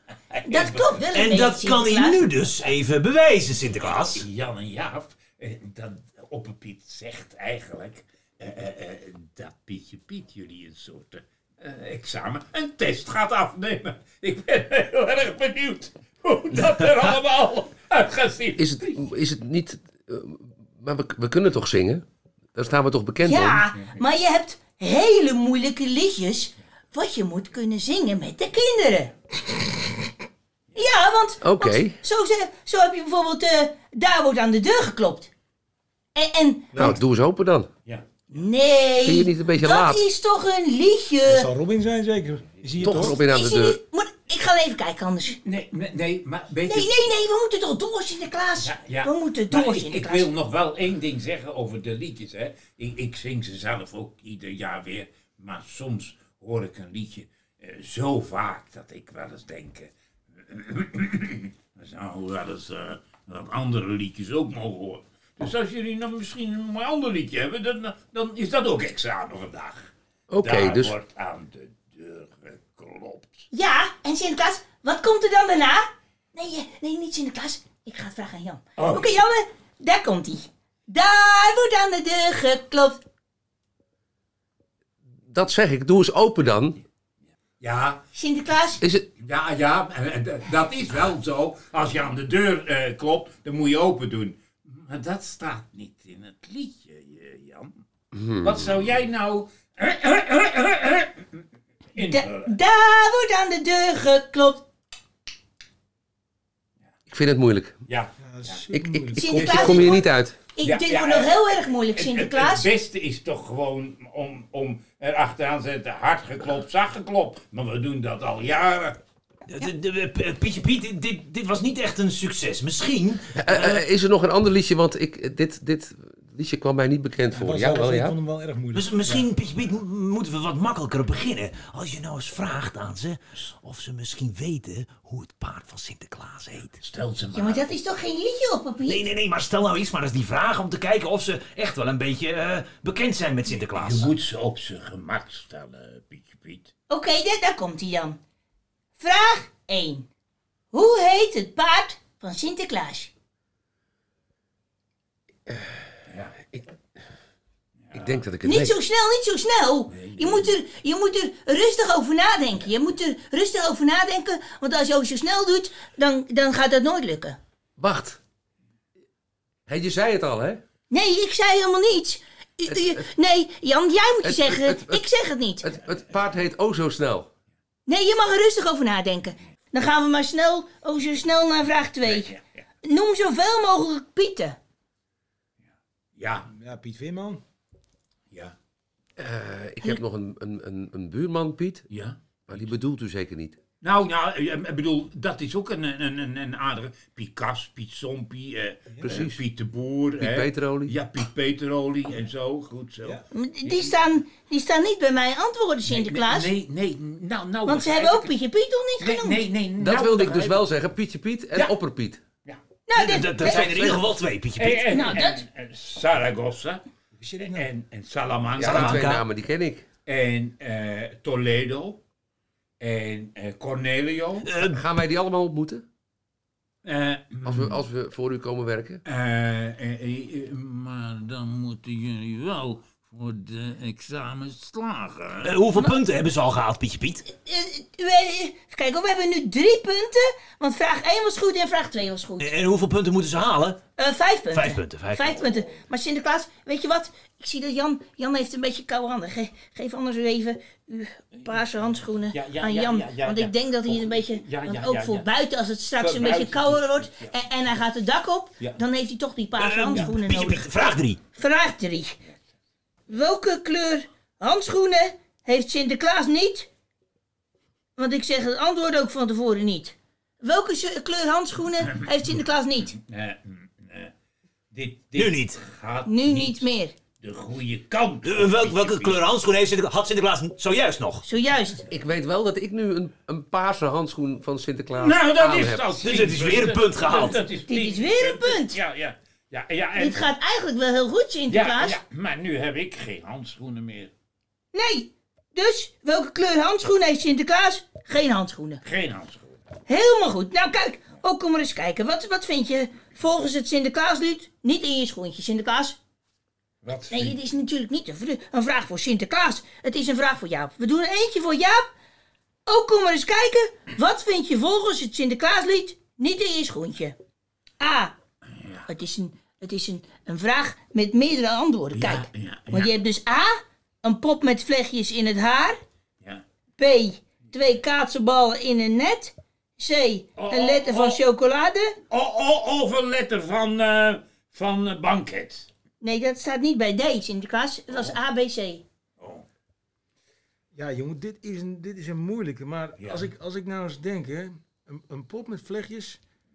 Dat klopt wel een En beetje, dat kan hij Sinterklaas. nu dus even bewijzen, Sinterklaas. Jan en Jaap, eh, dat Opperpiet zegt eigenlijk eh, eh, eh, dat Pietje Piet jullie een soort eh, examen, een test gaat afnemen. Ik ben heel erg benieuwd hoe dat er allemaal uit gaat zien. Is het, is het niet... eh, maar we, we kunnen toch zingen? Daar staan we toch bekend om? Ja, maar je hebt hele moeilijke liedjes wat je moet kunnen zingen met de kinderen. Ja, want, Oké. want zo, zo heb je bijvoorbeeld, eh, daar wordt aan de deur geklopt. En, en Nou, doe eens open dan. Ja. nee, Vind je niet een beetje dat laat? is toch een Dat liedje. zal Robin zijn, zeker. Is hier Toch toch? Robin aan de deur. moet- ik ga even kijken anders. Nee, nee, nee, maar weet Nee, je... nee, nee, we moeten toch door, Sinterklaas? Ja, ja. We moeten Maar door, ik, ik Sinterklaas. wil nog wel één ding zeggen over de liedjes. Hè. Ik, ik zing ze zelf ook ieder jaar weer. Maar soms hoor ik een liedje eh, zo vaak dat ik wel eens denk... eh, we zouden wel eens eh, wat andere liedjes ook mogen horen. Dus als jullie nog misschien een ander liedje hebben, dan, dan is dat ook examen vandaag. Oké, Daar dus wordt aan de deur geklopt. Ja, en Sinterklaas, wat komt er dan daarna? Nee, eh, nee, niet Sinterklaas. Ik ga het vragen aan Jan. Oh. Oké, Janne, daar komt hij. Daar wordt aan de deur geklopt. Dat zeg ik. Doe eens open dan. Ja, Sinterklaas, Is het... Ja, ja, dat is wel zo. Als je aan de deur eh, klopt, dan moet je open doen. Maar dat staat niet in het liedje, eh, Jan. Wat zou jij nou... da- invullen? daar wordt aan de deur geklopt. Ik vind het moeilijk. Ja. Ja, Ik, super ik, kom, Sinterklaas, ik kom hier niet uit. Ik, Ja, ja, wordt nog eh, heel erg moeilijk, Het, het, Sinterklaas. het beste is toch gewoon om, om er achteraan te zetten... hard geklopt, zacht geklopt. Maar we doen dat al jaren. P- Pietje Piet, dit- dit, dit was niet echt een succes. Misschien. Eh, eh, is er nog een ander liedje? Want ik, dit, dit liedje kwam mij niet bekend voor. Ja, wel Ik ja. vond hem wel erg moeilijk. Dus misschien, Pietje Piet, mo- moeten we wat makkelijker beginnen. Als je nou eens vraagt aan ze of ze misschien weten hoe het paard van Sinterklaas heet. Stel ze maar. Ja, maar dat is toch geen liedje op papier? Nee, nee, nee, maar stel nou eens maar eens die vraag om te kijken of ze echt wel een beetje eh, bekend zijn met Sinterklaas. Je moet ze op zijn gemak stellen, Pietje Piet. Oké, daar, daar komt hij dan. Vraag 1. Hoe heet het paard van Sinterklaas? Ik denk dat ik het Niet weet. zo snel, niet zo snel. Je moet, er, je moet er rustig over nadenken. Je moet er rustig over nadenken, want als je ook zo snel doet, dan, dan gaat dat nooit lukken. Wacht. Je zei het al, hè? Nee, ik zei helemaal niets. Nee, Jan, jij moet je het- zeggen. het- het- ik zeg het niet. Het, het paard heet oh zo snel. Nee, je mag er rustig over nadenken. Dan gaan we maar snel, oh zo snel naar vraag 2. Noem zoveel mogelijk Pieten. Ja, Ja, Piet Veerman. ja, Eh, ik heb nog een, een, een, een buurman, Piet. ja. Maar die bedoelt u zeker niet. Nou, nou, eh, ik bedoel, dat is ook een, een, een, een aardige. Piet Kas, Piet Sompie, eh, Precies. eh, Piet de Boer. Piet hè. Peterolie. Ja, Piet Peterolie en zo, goed zo. Ja. Die staan, die staan niet bij mij antwoorden, Sinterklaas. Nee, nee, nee, nou, nou Want ze hebben ook ik Pietje Piet nog niet het. genoemd. Nee, nee, nee. Dat nou wilde ik dus begrijp wel zeggen. Pietje Piet en Ja. Opperpiet. Nou, dit- dit- zijn er in ieder geval twee, Pietje Piet. En, en, Nou, en- dat- en Saragossa en, en Salamanca Ja, die twee Salamanca. namen die ken ik. en eh, Toledo en eh, Cornelio. Eh, Gaan wij die allemaal ontmoeten? Eh, Als we, als we voor u komen werken? eh, eh, eh, eh, maar dan moeten jullie wel voor de examens slagen. eh, hoeveel punten hebben ze al gehaald, Pietje Piet? eh, we- even kijken, we hebben nu drie punten. Want vraag 1 was goed en vraag 2 was goed. En, en hoeveel punten moeten ze halen? Eh, vijf punten. Vijf punten, vijf punten. Maar Sinterklaas, weet je wat? Ik zie dat Jan, Jan heeft een beetje koude handen. Ge- geef anders even uw paarse handschoenen Ja, ja, aan ja, Jan. ja, ja, want ja. ik denk dat hij een beetje, Ja, want ja, ook ja, voor ja. buiten, als het straks Voor een beetje buiten. kouder wordt Ja. en, en hij gaat het dak op, Ja. dan heeft hij toch die paarse Eh, handschoenen Pietje nodig. Piet, vraag drie. Vraag 3. Welke kleur handschoenen heeft Sinterklaas niet? Want ik zeg het antwoord ook van tevoren niet. Welke kleur handschoenen heeft Sinterklaas niet? Mm, eh, dit, dit Nu niet. Gaat Nu niet meer. de goede kant. Eh, welk- welke kleur handschoen heeft Sinterklaas, had Sinterklaas zojuist nog? Zojuist. Ik weet wel dat ik nu een, een paarse handschoen van Sinterklaas Nou, dat aan is heb. Dus het is weer een punt gehaald. Dat, dat is Dit is weer een punt. Ja, ja. Ja, ja, en, Dit gaat eigenlijk wel heel goed, ja, Sinterklaas. ja, maar nu heb ik geen handschoenen meer. Nee. Dus, welke kleur handschoenen heeft Sinterklaas? Geen handschoenen. Geen handschoenen. Helemaal goed. Nou kijk, ook kom maar eens kijken. Wat, wat vind je volgens het Sinterklaaslied niet in je schoentje, Sinterklaas? Wat Nee, het is natuurlijk niet een vraag voor Sinterklaas. Het is een vraag voor Jaap. We doen er eentje voor Jaap. Ook kom maar eens kijken. Wat vind je volgens het Sinterklaaslied niet in je schoentje? A. Het is een, het is een, een vraag met meerdere antwoorden. Ja, Kijk. ja, Want je hebt dus A. Een pop met vlechtjes in het haar. Ja. B. Twee kaatsenballen in een net. C. Een letter van oh. chocolade. Of een letter van, eh van banket. Nee, dat staat niet bij D, Sinterklaas. Dat was A, B, C. Ja, jongen, dit is een, dit is een moeilijke. Maar Ja. als, ik, als ik nou eens denk, hè, een, een pop met vlechtjes,